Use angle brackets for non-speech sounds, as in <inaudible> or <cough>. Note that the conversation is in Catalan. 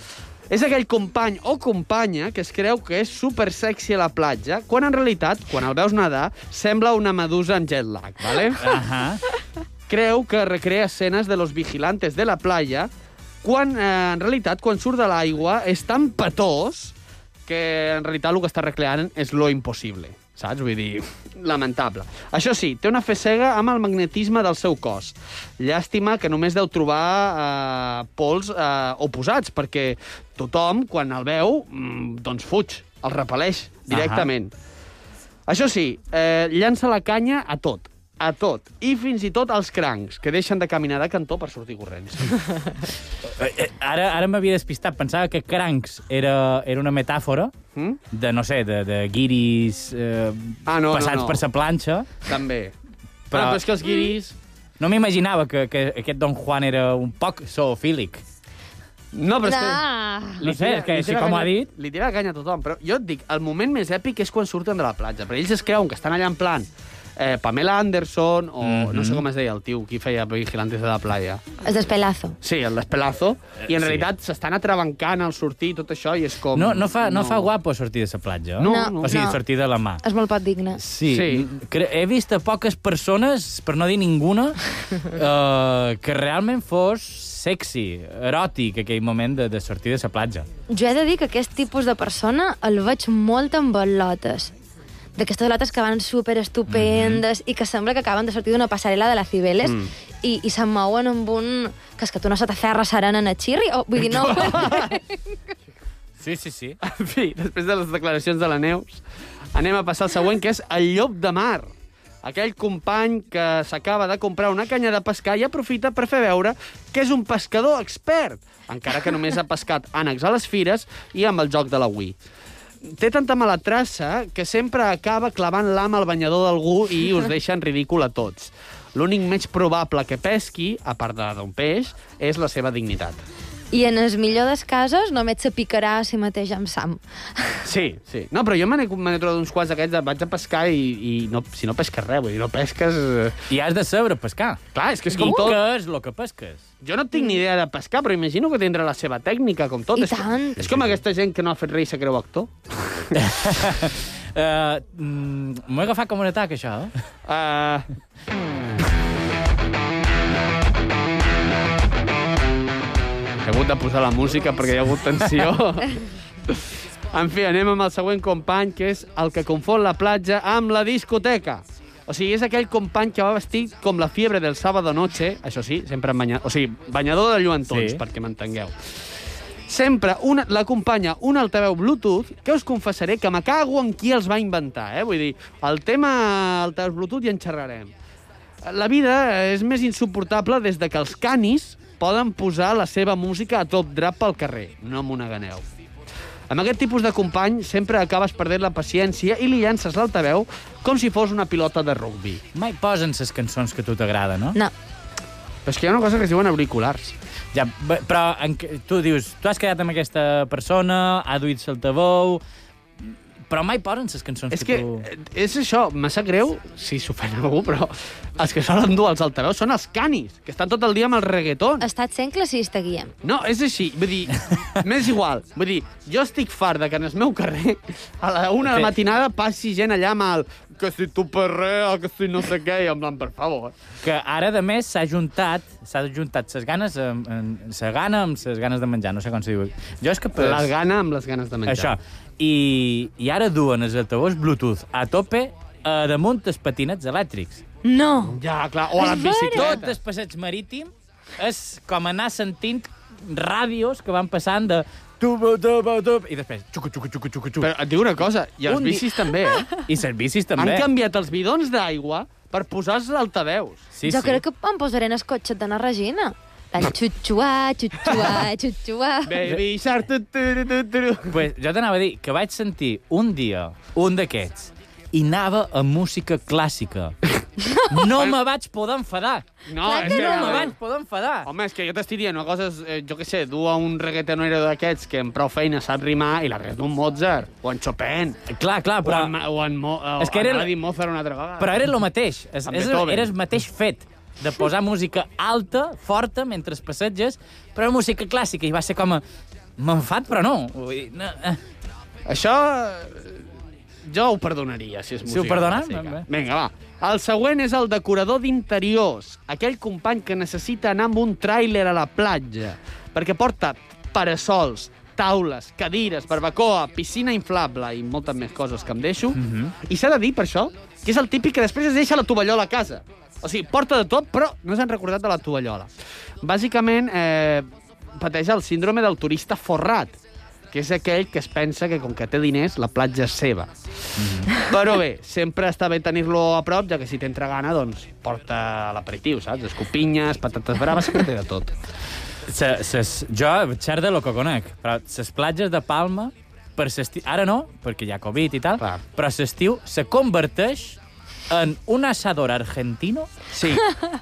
És aquell company o companya que es creu que és super sexy a la platja, quan en realitat, quan el veus nedar, sembla una medusa amb jet lag, vale? Ahà. Creu que recrea escenes de los vigilantes de la playa, quan eh, en realitat, quan surt de l'aigua, és tan patós que en realitat el que està recreant és lo impossible. Saps? Vull dir, lamentable. Això sí, té una fessega amb el magnetisme del seu cos. Llàstima que només deu trobar eh, pols eh, oposats, perquè tothom, quan el veu, mm, doncs fuig, el repel·leix directament. Això sí, eh, llança la canya a tot, a tot, i fins i tot als crancs, que deixen de caminar de cantó per sortir corrents. <laughs> Eh, eh, Ara, ara m'havia despistat. Pensava que crancs era, era una metàfora Mm? de, no sé, de, de guiris eh, Ah, no, no, passats no. per sa planxa. També. Però- Però... Ah, però és que els guiris... No m'imaginava que, que aquest Don Juan era un poc zoofílic. No, però és que... Ah, No sé, és que li així tira com canya- ha dit... Li tira canya a tothom, però jo et dic, el moment més èpic és quan surten de la platja, perquè ells es creuen que estan allà en plan eh, Pamela Anderson o mm -hmm. no sé Mhm. com es deia el tio, qui feia Vigilantes de la playa. es despelazo. Sí, el despelazo. I en sí. sí. realitat s'estan atrabancant al sortir i tot això i és com... No, no, fa, no. fa guapo sortir de la platja. No, No, no. O sigui, no. sortir de la mà. És molt poc digne. Sí, Sí. cre- he vist a poques persones, per no dir <laughs> ninguna, eh, que realment fos sexy, eròtic, aquell moment de, de sortir de la platja. Jo he de dir que aquest tipus de persona el veig molt amb balotes. D'aquestes balotes que van super estupendes Mhm. mm -hmm. i que sembla que acaben de sortir d'una passarel·la de la Cibeles mm. i, i se'n mouen amb un... Que és que tu no se t'aferra serena en a xirri, o vull <laughs> dir, no... Sí, sí, sí. <laughs> En fi, després de les declaracions de la Neus, anem a passar al següent, que és el llop de mar. Aquell company que s'acaba de comprar una canya de pescar i aprofita per fer veure que és un pescador expert, encara que només ha pescat ànecs a les fires i amb el joc de la Wii. Té tanta mala traça que sempre acaba clavant l'am al banyador d'algú i us deixa en ridícul a tots. L'únic més probable que pesqui, a part de- d'un peix, és la seva dignitat. I en els millor dels casos només se picarà a si mateix amb Sam. Sí, sí. No, però jo me n'he me n'he trobat uns quants d'aquests, vaig a pescar i, i no, si no pesques res, vull dir, no pesques... eh, I has de saber pescar. Clar, és que I és com tot. Què és el que pesques? Jo no tinc ni idea de pescar, però imagino que tindrà la seva tècnica, com tot. I és, tant. És com aquesta gent que no ha fet res i se creu actor. Uh, M'ho he agafat com un atac, això. eh? Uh... He hagut de posar la música perquè hi ha hagut tensió. en fi, anem amb el següent company, que és el que confon la platja amb la discoteca. O sigui, és aquell company que va vestit com la fiebre del sábado noche, això sí, sempre en banyador, o sigui, banyador de lluentons, Sí. sí. perquè m'entengueu. Sempre una, l'acompanya un altaveu Bluetooth que us confessaré que me cago en qui els va inventar, eh? Vull dir, el tema altaveu Bluetooth ja en xerrarem. La vida és més insuportable des de que els canis poden posar la seva música a top drap pel carrer. No m'ho neganeu. Amb aquest tipus de company sempre acabes perdent la paciència i li llances l'altaveu com si fos una pilota de rugbi. Mai posen les cançons que a tu t'agrada, no? No. Però és que hi ha una cosa que es diuen auriculars. Ja, b- però en, què- tu dius, tu has quedat amb aquesta persona, ha duit l'altaveu, però mai posen les cançons És que tu... eh, és això, me sap greu, si s'ofèn algú, però els que solen dur els altaveus són els canis, que estan tot el dia amb el reggaeton. Estàs sent classista, Guillem. No, és així. Vull dir, <laughs> m'és igual. Vull dir, jo estic fart de que en el meu carrer a la una de Sí. la matinada passi gent allà amb el que si tu perrea, que si no sé què, i en plan, per favor. Que ara, de més, s'ha juntat, s'ha juntat ses ganes, amb, en, sa gana amb ses ganes de menjar, no sé com se diu. Jo és que... Pues... La gana amb les ganes de menjar. Això. I, I ara duen els altavocs Bluetooth a tope a damunt els patinets elèctrics. No! Ja, clar, o a la És bicicleta. Tot el passeig marítim és com anar sentint ràdios que van passant de tu, tu, tu, tu, i després xucu, xucu, xucu, xucu, xucu. Però et dic una cosa, i els Un Un di- bicis també, eh? I les bicis <laughs> També. també. Han canviat els bidons d'aigua per posar els altaveus. Sí, jo sí. crec que em posaré en el cotxe d'Anna Regina. La xutxuà, xutxuà, xutxuà... Baby shark, tu, tu, tu, tu, tu. Pues, jo t'anava a dir que vaig sentir un dia un d'aquests i anava a música <laughs> clàssica. No me vaig poder enfadar. No, Clar és que que... No no. me vaig poder enfadar. <laughs> Home, és que jo t'estic dient una cosa, és, eh, jo què sé, dur a un reggaetonero d'aquests que amb prou feina sap rimar i la resta d'un Mozart, o en Chopin, Clar, clar, però... però... O en, Ma- o en Mo, o És que era- anava a dir Mozart una altra vegada. Però era el mateix. És, Amb és, Beethoven. era el mateix fet de posar música alta, forta, mentre es passeges, però era música clàssica, i va ser com a... M'enfat, però no. Vull dir, no eh. Això... eh, Jo ho perdonaria, si és Si ho música. perdona, clàssica. ben bé. Vinga, va. El següent és el decorador d'interiors, aquell company que necessita anar amb un tràiler a la platja, perquè porta parasols, taules, cadires, barbacoa, piscina inflable i moltes més coses que em deixo. Mhm. I s'ha de dir, per això, que és el típic que després es deixa la tovallola a casa. O sigui, porta de tot, però no s'han recordat de la tovallola. Bàsicament, eh, pateix el síndrome del turista forrat, que és aquell que es pensa que com que té diners, la platja és seva. Però bé, sempre està bé tenir-lo a prop, ja que si t'entra gana, doncs porta l'aperitiu, saps? Escopinyes, patates braves, sempre té de tot. Se, ses, jo, xerda lo que conec, però les platges de Palma, per s'estiu... Ara no, perquè hi ha Covid i tal, Clar. però s'estiu se converteix en un asador argentino Sí.